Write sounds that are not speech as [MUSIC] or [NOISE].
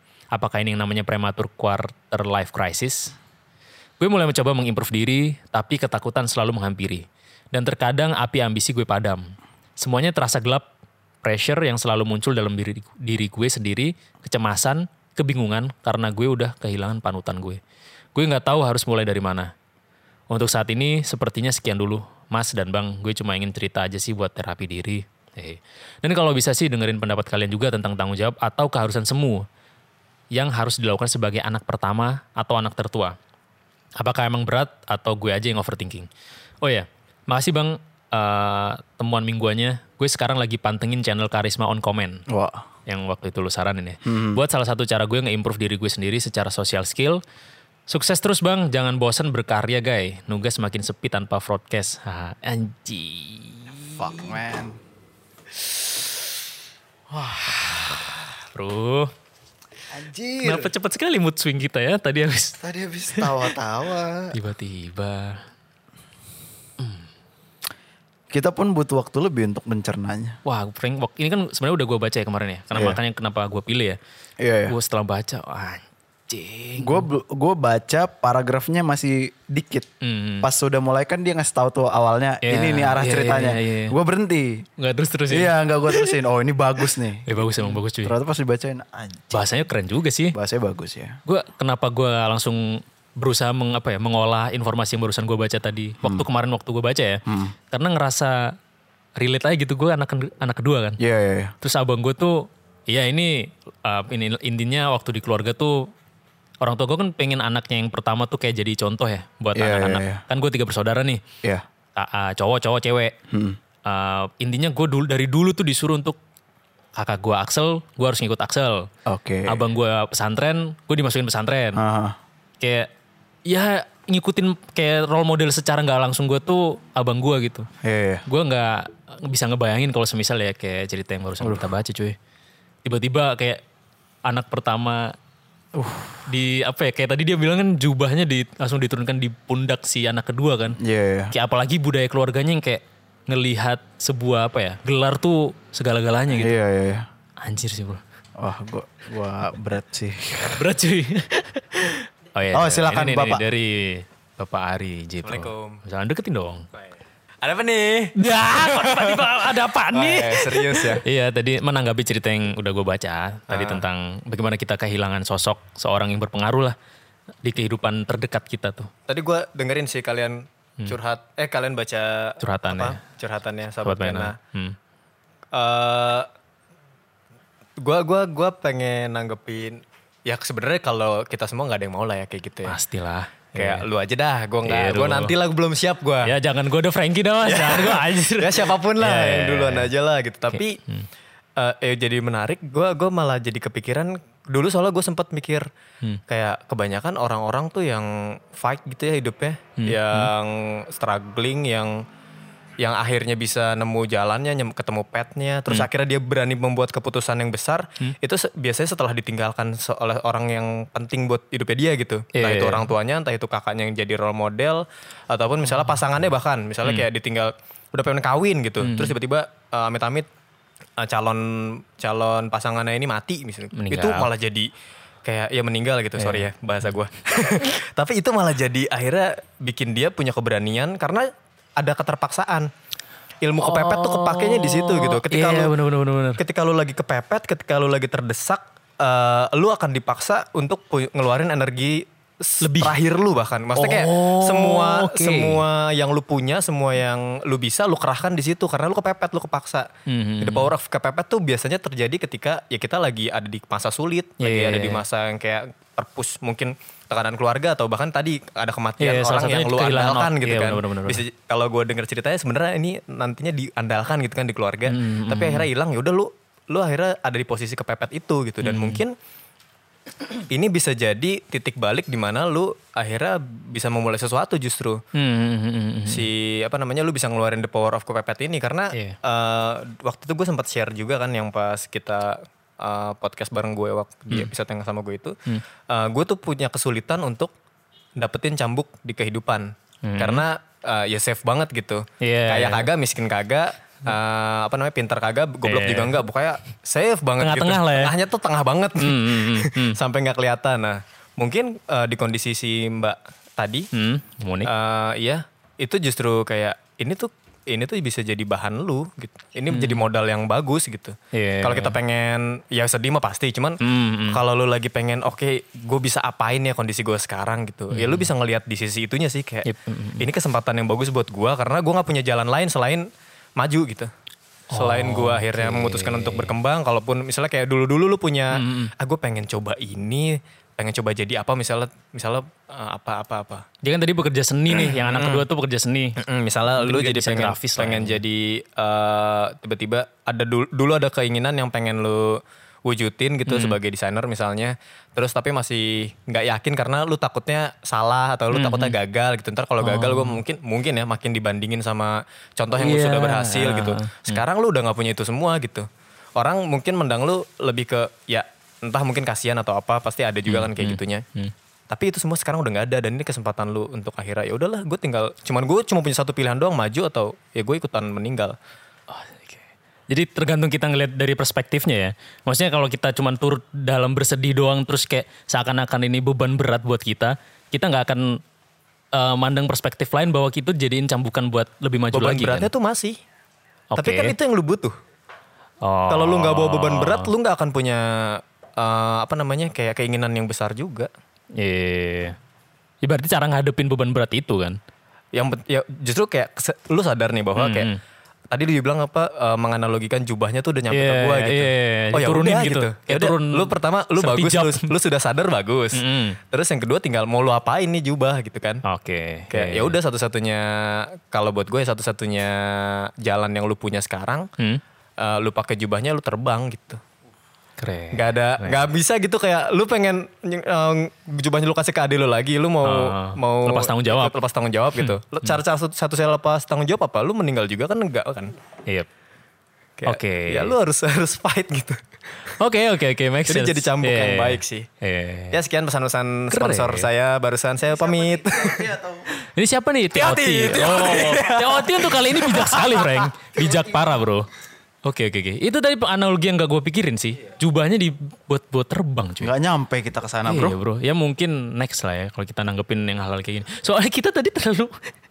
Apakah ini yang namanya prematur quarter life crisis? Gue mulai mencoba mengimprove diri, tapi ketakutan selalu menghampiri. Dan terkadang api ambisi gue padam. Semuanya terasa gelap, pressure yang selalu muncul dalam diri, diri gue sendiri, kecemasan, kebingungan karena gue udah kehilangan panutan gue. Gue nggak tahu harus mulai dari mana. Untuk saat ini sepertinya sekian dulu. Mas dan Bang, gue cuma ingin cerita aja sih buat terapi diri. Eh. Dan kalau bisa sih dengerin pendapat kalian juga tentang tanggung jawab atau keharusan semu yang harus dilakukan sebagai anak pertama atau anak tertua. Apakah emang berat atau gue aja yang overthinking? Oh ya, makasih Bang eh, temuan mingguannya. Gue sekarang lagi pantengin channel Karisma on Comment Wah. yang waktu itu lu saranin ya. Buat salah satu cara gue nge-improve diri gue sendiri secara social skill. Sukses terus bang, jangan bosan berkarya guys. Nugas makin sepi tanpa broadcast. Ha, anji. Fuck man. Bro, Anjir. kenapa cepat sekali mood swing kita ya? Tadi habis Tadi habis tawa-tawa. tiba-tiba. Kita pun butuh waktu lebih untuk mencernanya. Wah, Frank Walk. Ini kan sebenarnya udah gue baca ya kemarin ya. Karena Iya. makanya kenapa gue pilih ya. Iya, iya. Gue setelah baca, wah, Anjing. Gue gue baca paragrafnya masih dikit. Hmm. Pas sudah mulai kan dia ngasih tahu tuh awalnya Iya, ini nih arah iya, ceritanya. iya, iya. Gue berhenti. Enggak terus-terus ya. Iya nggak gue terusin. Iya. Oh ini bagus nih. [LAUGHS] Eh bagus emang bagus cuy. Ternyata pas dibacain anjing Bahasanya keren juga sih. bahasanya bagus ya. Gue kenapa gue langsung berusaha meng, apa ya, mengolah informasi yang barusan gue baca tadi. Waktu Hmm. kemarin waktu gue baca ya. Karena ngerasa relate aja gitu gue anak anak kedua kan. Iya iya. iya. Terus abang gue tuh, ya ini, uh, ini intinya waktu di keluarga tuh orang tua gue kan pengen anaknya yang pertama tuh kayak jadi contoh ya buat Iya, anak-anak. iya, Kan gue tiga bersaudara nih, Iya. Ah, ah, cowok, cowok, cewek. Hmm. Uh, intinya gue dulu dari dulu tuh disuruh untuk kakak gue Axel, gue harus ngikut Axel. Oke. Abang gue pesantren, gue dimasukin pesantren. Ah, Kayak ya ngikutin kayak role model secara nggak langsung gue tuh abang gue gitu Iya. iya. gue nggak bisa ngebayangin kalau semisal ya kayak cerita yang barusan kita baca cuy tiba-tiba kayak anak pertama uh di apa ya kayak tadi dia bilang kan jubahnya di langsung diturunkan di pundak si anak kedua kan Iya. iya. kayak apalagi budaya keluarganya yang kayak ngelihat sebuah apa ya gelar tuh segala-galanya gitu Iya iya. iya. anjir sih bro Wah gua gua berat sih. berat cuy oh ya Oh, silakan, Bapak. dari Bapak Ari Jepro. Assalamualaikum. Jangan deketin dong. Ada apa nih? [LAUGHS] Ya, kok tiba-tiba ada apa nih? Eh, serius ya. Iya tadi menanggapi cerita yang udah gue baca Ah. tadi tentang bagaimana kita kehilangan sosok seorang yang berpengaruh lah di kehidupan terdekat kita tuh. [LAUGHS] Tadi gue dengerin sih kalian curhat, eh kalian baca Curhatan apa? ya. Curhatannya sahabat Sobat pena. Pena. Hmm. Eh, Gua gua gua pengen nanggepin ya sebenarnya kalau kita semua nggak ada yang mau lah ya kayak gitu ya. Pastilah. Kayak lu aja dah, gua nggak, Iya, gua lu. nanti lah gua belum siap gua. Ya jangan gue udah Frankie [LAUGHS] dah mas, jangan gue anjir. ya siapapun lah Iya, iya, yang iya. duluan aja lah gitu tapi eh, eh, jadi menarik gue gua malah jadi kepikiran dulu soalnya gue sempat mikir kayak kebanyakan orang-orang tuh yang fight gitu ya hidupnya yang struggling yang yang akhirnya bisa nemu jalannya nyem- ketemu petnya terus akhirnya dia berani membuat keputusan yang besar itu se- biasanya setelah ditinggalkan se- oleh orang yang penting buat hidupnya dia gitu entah Iya, itu iya. orang tuanya, entah itu kakaknya yang jadi role model, ataupun misalnya pasangannya bahkan, Hmm. misalnya kayak ditinggal udah pengen kawin gitu, terus tiba-tiba eh, amit-amit eh, calon calon pasangannya ini mati misalnya, Meninggal. Iya. itu malah jadi kayak ya meninggal gitu, sorry ya bahasa gua. [LAUGHS] Tapi itu malah jadi akhirnya bikin dia punya keberanian karena ada keterpaksaan. Ilmu kepepet tuh kepakainya di situ gitu. Ketika Oh. Iya, lu- bener, bener, bener, bener. ketika lu lagi kepepet, ketika lu lagi terdesak, eh, lu akan dipaksa untuk pu- ngeluarin energi lebih terakhir lu bahkan. Maksudnya kayak Oh, semua oke. semua yang lu punya, semua yang lu bisa lu kerahkan di situ karena lu kepepet, lu kepaksa. Hmm. Jadi power of kepepet tuh biasanya terjadi ketika ya kita lagi ada di masa sulit, Iya, lagi iya, ada di iya. masa yang kayak terpus mungkin tekanan keluarga atau bahkan tadi ada kematian Iya, salah orang yang satunya lu kehilangan andalkan orang. gitu Iya, kan. bener-bener. Bisa J- kalau gue denger ceritanya sebenarnya ini nantinya diandalkan gitu kan di keluarga Hmm, tapi akhirnya hilang ya udah lu lu akhirnya ada di posisi kepepet itu gitu Hmm. dan mungkin ini bisa jadi titik balik di mana lu akhirnya bisa memulai sesuatu justru Hmm, hmm, hmm, hmm, hmm. si apa namanya lu bisa ngeluarin the power of kepepet ini karena Iya. eh, waktu itu gue sempat share juga kan yang pas kita eh, podcast bareng gue waktu di Hmm. episode yang sama gue itu eh, gue tuh punya kesulitan untuk dapetin cambuk di kehidupan karena eh, ya safe banget gitu Hmm. Iya. kayak kagak miskin kagak eh, apa namanya pintar kagak goblok Iya. juga enggak pokoknya safe banget Tengah-tengah gitu lah ya. hmm, tengahnya tuh tengah banget [LAUGHS] sampai nggak kelihatan nah mungkin eh, di kondisi si mbak tadi Hmm, Monik. Eh, iya, itu justru kayak ini tuh ini tuh bisa jadi bahan lu gitu. Ini menjadi modal yang bagus gitu. Hmm. Iya. Hmm, Kalau kita pengen ya sedih mah pasti, cuman kalau lu lagi pengen oke, gue bisa apain ya kondisi gue sekarang gitu. Ya lu bisa ngelihat di sisi itunya sih kayak Hmm. Yep. hmm, ini kesempatan yang bagus buat gua karena gua nggak punya jalan lain selain maju gitu. Selain Oh, gua akhirnya memutuskan untuk berkembang, kalaupun misalnya kayak dulu-dulu lu punya, Hmm, ah gue pengen coba ini, pengen coba jadi apa misalnya, misalnya eh, apa-apa-apa. Dia kan tadi bekerja seni nih, yang Hmm. anak kedua tuh bekerja seni. Mm, misalnya Mungkin lu juga jadi desain pengen, grafis lah pengen ya. jadi eh, tiba-tiba ada dulu, dulu ada keinginan yang pengen lu wujudin gitu sebagai desainer misalnya terus tapi masih nggak yakin karena lu takutnya salah atau lu takutnya gagal gitu ntar kalau gagal gue mungkin mungkin ya makin dibandingin sama contoh yang lu Iya. sudah berhasil gitu sekarang lu udah nggak punya itu semua gitu orang mungkin mendang lu lebih ke ya entah mungkin kasihan atau apa pasti ada juga Hmm, kan kayak gitunya tapi itu semua sekarang udah nggak ada dan ini kesempatan lu untuk akhirnya ya udahlah gue tinggal cuman gue cuma punya satu pilihan doang maju atau ya gue ikutan meninggal Jadi tergantung kita ngelihat dari perspektifnya ya. Maksudnya kalau kita cuma turut dalam bersedih doang terus kayak seakan-akan ini beban berat buat kita, kita nggak akan eh, mandang perspektif lain bahwa itu jadiin cambukan buat lebih maju beban lagi. kan. beratnya tuh masih. Tapi Oke. kan itu yang lu butuh. Oh. Kalau lu nggak bawa beban berat, lu nggak akan punya eh, apa namanya kayak keinginan yang besar juga. Iya. Ya berarti cara ngadepin beban berat itu kan. Yang pent- ya, justru kayak kese- lu sadar nih bahwa kayak tadi lu bilang apa eh, menganalogikan jubahnya tuh udah nyampe ke Iya, gua gitu. iya, iya. Oh ya Diturunin udah gitu. gitu. Ya Kayak udah, turun lu pertama lu bagus sertijab. lu, lu sudah sadar bagus. Terus yang kedua tinggal mau lu apain nih jubah gitu kan. Oke. Kayak ya udah satu-satunya kalau buat gue satu-satunya jalan yang lu punya sekarang Hmm? eh, lu pakai jubahnya lu terbang gitu. Keren. Gak ada, Iya. gak bisa gitu kayak lu pengen eh, jubahnya lu kasih ke adik lu lagi, lu mau Ah, mau lepas tanggung jawab. Hmm. lepas tanggung jawab gitu. Lu Cara-cara satu, satu saya lepas tanggung jawab apa? Lu meninggal juga kan enggak kan? Yep. Kayak, Oke. Ya lu harus [LAUGHS] harus fight gitu. Oke oke oke make Jadi sense. jadi cambuk Iya, yang iya. baik sih. Iya. Ya sekian pesan-pesan sponsor saya barusan saya pamit. Ini siapa nih? TOT. TOT. Oh. TOT untuk kali ini bijak sekali, Frank. Bijak parah, Bro. Oke oke oke. Itu tadi analogi yang gak gue pikirin sih. Jubahnya dibuat buat terbang cuy. Nggak nyampe kita ke sana Iya, bro. bro. Ya mungkin next lah ya kalau kita nanggepin yang hal-hal kayak gini. Soalnya kita tadi terlalu